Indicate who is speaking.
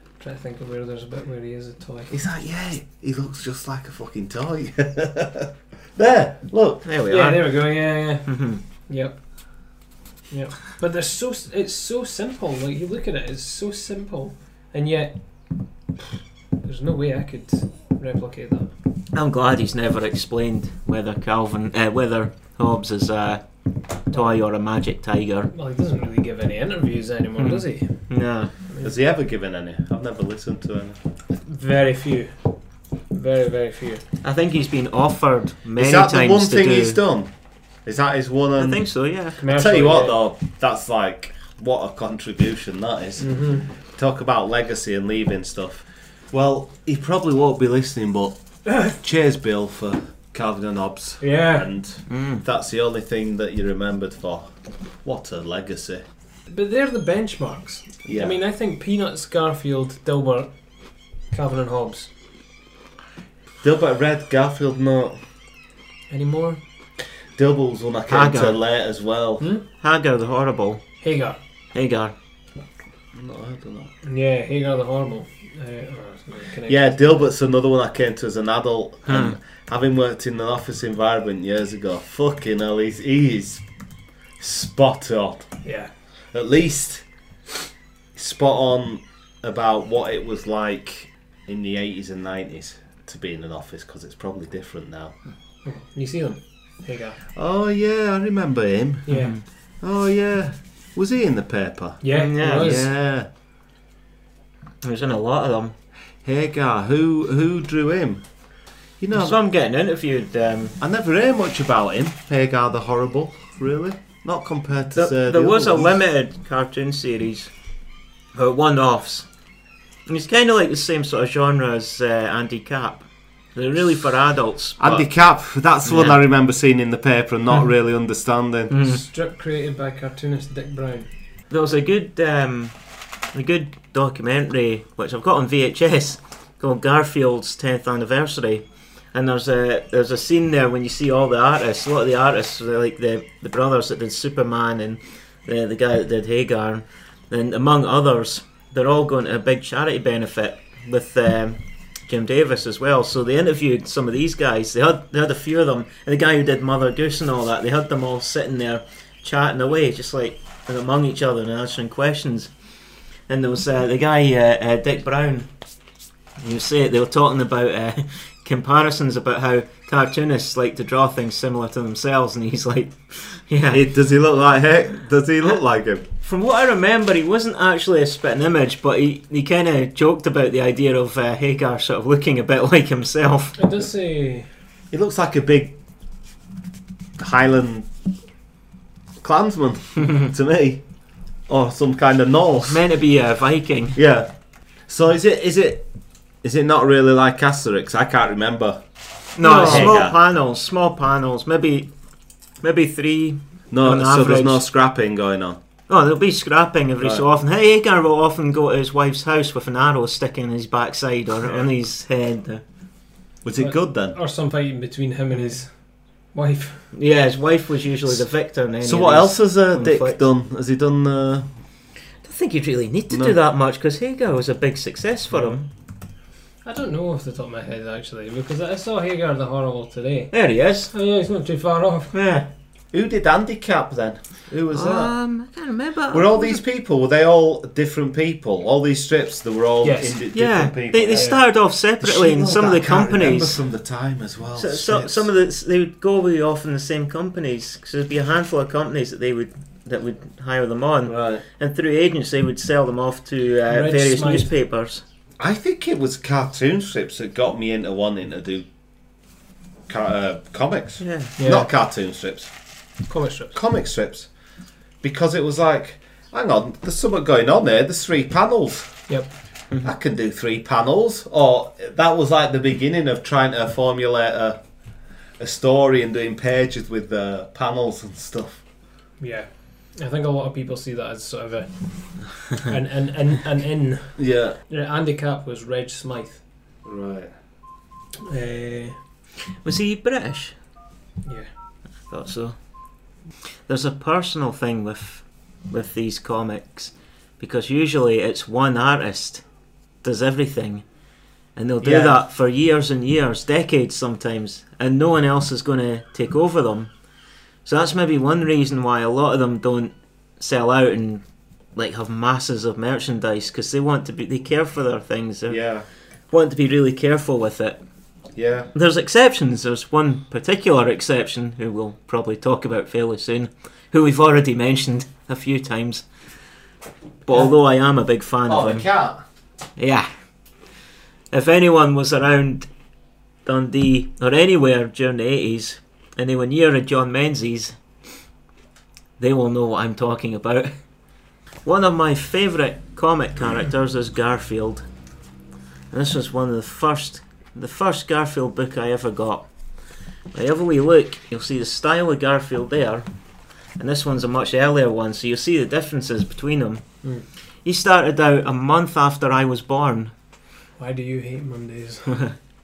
Speaker 1: Trying to think of where there's a bit where he is a toy.
Speaker 2: He's like, yeah, he looks just like a fucking toy. there, look.
Speaker 3: There we
Speaker 1: Yeah,
Speaker 3: are.
Speaker 1: there we go. Yeah, yeah.
Speaker 3: Mhm.
Speaker 1: Yep. Yep. But they're so s- it's so simple. Like you look at it, it's so simple, and yet there's no way I could replicate that.
Speaker 3: I'm glad he's never explained whether Calvin, uh, whether Hobbes is a toy or a magic tiger.
Speaker 1: Well, he doesn't really give any interviews anymore,
Speaker 3: Hmm.
Speaker 1: does he?
Speaker 3: No.
Speaker 1: I mean,
Speaker 2: Has he ever given any? I've never listened to any.
Speaker 1: very few. Very very few.
Speaker 3: I think he's been offered many
Speaker 2: Is that the
Speaker 3: times
Speaker 2: one
Speaker 3: to
Speaker 2: thing
Speaker 3: do.
Speaker 2: he's done? Is that his one?
Speaker 3: I
Speaker 2: And...
Speaker 3: think so. Yeah.
Speaker 2: I'll tell you what, though, that's like what a contribution that is.
Speaker 1: hmm
Speaker 2: Talk about legacy and leaving stuff. Well, he probably won't be listening, but cheers, Bill, for Calvin and Hobbes.
Speaker 1: Yeah.
Speaker 2: And
Speaker 3: Mm.
Speaker 2: that's the only thing that you're remembered for. What a legacy!
Speaker 1: But they're the benchmarks.
Speaker 2: Yeah,
Speaker 1: I mean, I think Peanuts, Garfield, Dilbert, Calvin and Hobbes.
Speaker 2: Dilbert Red, Garfield, no.
Speaker 1: Any more?
Speaker 2: Dibble's one I came to
Speaker 3: Haggard.
Speaker 2: late as well.
Speaker 1: Hmm?
Speaker 3: Hagar the Horrible.
Speaker 1: Hagar.
Speaker 3: Hagar.
Speaker 2: I've not heard of that.
Speaker 1: Yeah, Hagar the Horrible. Uh, oh, it's not connected.
Speaker 2: Yeah, Dilbert's another one I came to as an adult.
Speaker 3: Hmm.
Speaker 2: And having worked in an office environment years ago, fucking hell, he's, he's spot on.
Speaker 1: Yeah.
Speaker 2: At least spot on about what it was like in the 80s and 90s to be in an office because it's probably different now.
Speaker 1: You see them? Hagar.
Speaker 2: Oh, yeah, I remember him.
Speaker 1: Yeah.
Speaker 3: Mhm.
Speaker 2: Oh, yeah. Was he in the paper?
Speaker 1: Yeah,
Speaker 3: Yeah,
Speaker 1: it was.
Speaker 2: Yeah.
Speaker 3: He was in a lot of them.
Speaker 2: Hagar, who who drew him? You know,
Speaker 3: Some getting interviewed. Um,
Speaker 2: I never hear much about him. Hagar the Horrible, really. Not compared to
Speaker 3: Th-
Speaker 2: say, the
Speaker 3: there was a
Speaker 2: other ones.
Speaker 3: limited cartoon series, uh, one-offs. And it's kind of like the same sort of genre as uh, Andy Cap. They're really for adults. but-
Speaker 2: Andy Cap, that's the one
Speaker 3: Yeah.
Speaker 2: I remember seeing in the paper and not
Speaker 3: Hmm.
Speaker 2: really understanding.
Speaker 3: Mm.
Speaker 1: Strip created by cartoonist Dick Brown.
Speaker 3: There was a good, um, a good documentary which I've got on VHS called Garfield's 10th Anniversary, and there's a there's a scene there when you see all the artists. A lot of the artists, they're like the the brothers that did Superman and the the guy that did Hagar, and among others, they're all going to a big charity benefit with. Um, Jim Davis as well. So they interviewed some of these guys. They had they had a few of them, and the guy who did Mother Goose and all that. They had them all sitting there chatting away, just like and among each other and answering questions. And there was uh, the guy uh, uh, Dick Brown. You say it, they were talking about uh, comparisons about how cartoonists like to draw things similar to themselves, and he's like, "Yeah,
Speaker 2: He- does he look like Hagar? Does he look like him?
Speaker 3: from what I remember, he wasn't actually a spitting image, but he, he kind of joked about the idea of uh, Hagar sort of looking a bit like himself.
Speaker 1: It does say.
Speaker 2: He looks like a big Highland clansman to me, or some kind of Norse.
Speaker 3: Meant to be a Viking.
Speaker 2: Yeah. So is it is it is it not really like Asterix? I can't remember.
Speaker 3: No,
Speaker 1: No.
Speaker 3: it's small
Speaker 2: Hagar.
Speaker 3: panels, small panels, maybe maybe three.
Speaker 2: No,
Speaker 3: On
Speaker 2: so there's no
Speaker 3: average.
Speaker 2: scrapping going on.
Speaker 3: Oh, there'll be scrapping every so
Speaker 2: Right.
Speaker 3: often. Hey, Hagar will often go to his wife's house with an arrow sticking in his backside or on his head.
Speaker 2: Was it good then?
Speaker 1: Or some fighting between him and his wife.
Speaker 3: Yeah, his wife was usually the victor. In any
Speaker 2: So
Speaker 3: of
Speaker 2: what
Speaker 3: these.
Speaker 2: else has uh,
Speaker 3: on
Speaker 2: Dick
Speaker 3: foot.
Speaker 2: done? Has he done? Uh,
Speaker 3: I don't think you'd really need to
Speaker 2: No.
Speaker 3: do that much because Hagar was a big success for him.
Speaker 1: I don't know off the top of my head actually, because I saw Hagar the Horrible today.
Speaker 3: There he is.
Speaker 1: Oh yeah, he's not too far off.
Speaker 3: Yeah.
Speaker 2: who did handicap then? Who was that?
Speaker 3: um, I can't remember.
Speaker 2: Were all these people? Were they all different people? All these strips, they were all
Speaker 1: Yes.
Speaker 2: indi-
Speaker 3: Yeah,
Speaker 2: different people.
Speaker 3: they, they started off separately in
Speaker 2: Shitload
Speaker 3: some of
Speaker 2: that
Speaker 3: the
Speaker 2: I can't remember
Speaker 3: companies.
Speaker 2: from the time as well.
Speaker 3: So, so,
Speaker 2: Shit.
Speaker 3: some of the they would go away off in the same companies because there'd be a handful of companies that they would that would hire them on,
Speaker 2: right.
Speaker 3: and through agents they would sell them off to uh,
Speaker 1: Red
Speaker 3: various
Speaker 1: Smythe.
Speaker 3: newspapers.
Speaker 2: I think it was cartoon strips that got me into wanting to do ca- uh, comics,
Speaker 3: Yeah,
Speaker 1: Yeah.
Speaker 2: not cartoon strips.
Speaker 1: comic strips.
Speaker 2: comic strips because it was like, hang on, there's something going on there. There's three panels.
Speaker 1: Yep.
Speaker 2: I can do three panels. Or that was like the beginning of trying to formulate a, a story and doing pages with the panels and stuff.
Speaker 1: Yeah. I think a lot of people see that as sort of a an an an, an in.
Speaker 2: Yeah.
Speaker 1: Yeah, Andy Cap was Reg Smythe.
Speaker 2: Right.
Speaker 1: Uh, yeah.
Speaker 3: was he British? I thought so. There's a personal thing with with these comics because usually it's one artist does everything, and they'll do
Speaker 2: Yeah.
Speaker 3: that for years and years, decades sometimes, and no one else is going to take over them. So that's maybe one reason why a lot of them don't sell out and like have masses of merchandise because they want to be they care for their things they
Speaker 2: Yeah.
Speaker 3: want to be really careful with it
Speaker 2: Yeah.
Speaker 3: there's exceptions. There's one particular exception who we'll probably talk about fairly soon, who we've already mentioned a few times. But although I am a big fan
Speaker 2: Oh,
Speaker 3: of him,
Speaker 2: cat.
Speaker 3: yeah. If anyone was around Dundee or anywhere during the 80s and they were near a John Menzies, they will know what I'm talking about. One of my favourite comic characters is Garfield. And this was one of the first the first Garfield book I ever got. Whenever we look, you'll see the style of Garfield there, and this one's a much earlier one, so you'll see the differences between them.
Speaker 1: Mm.
Speaker 3: He started out a month after I was born.
Speaker 1: Why do you hate Mondays?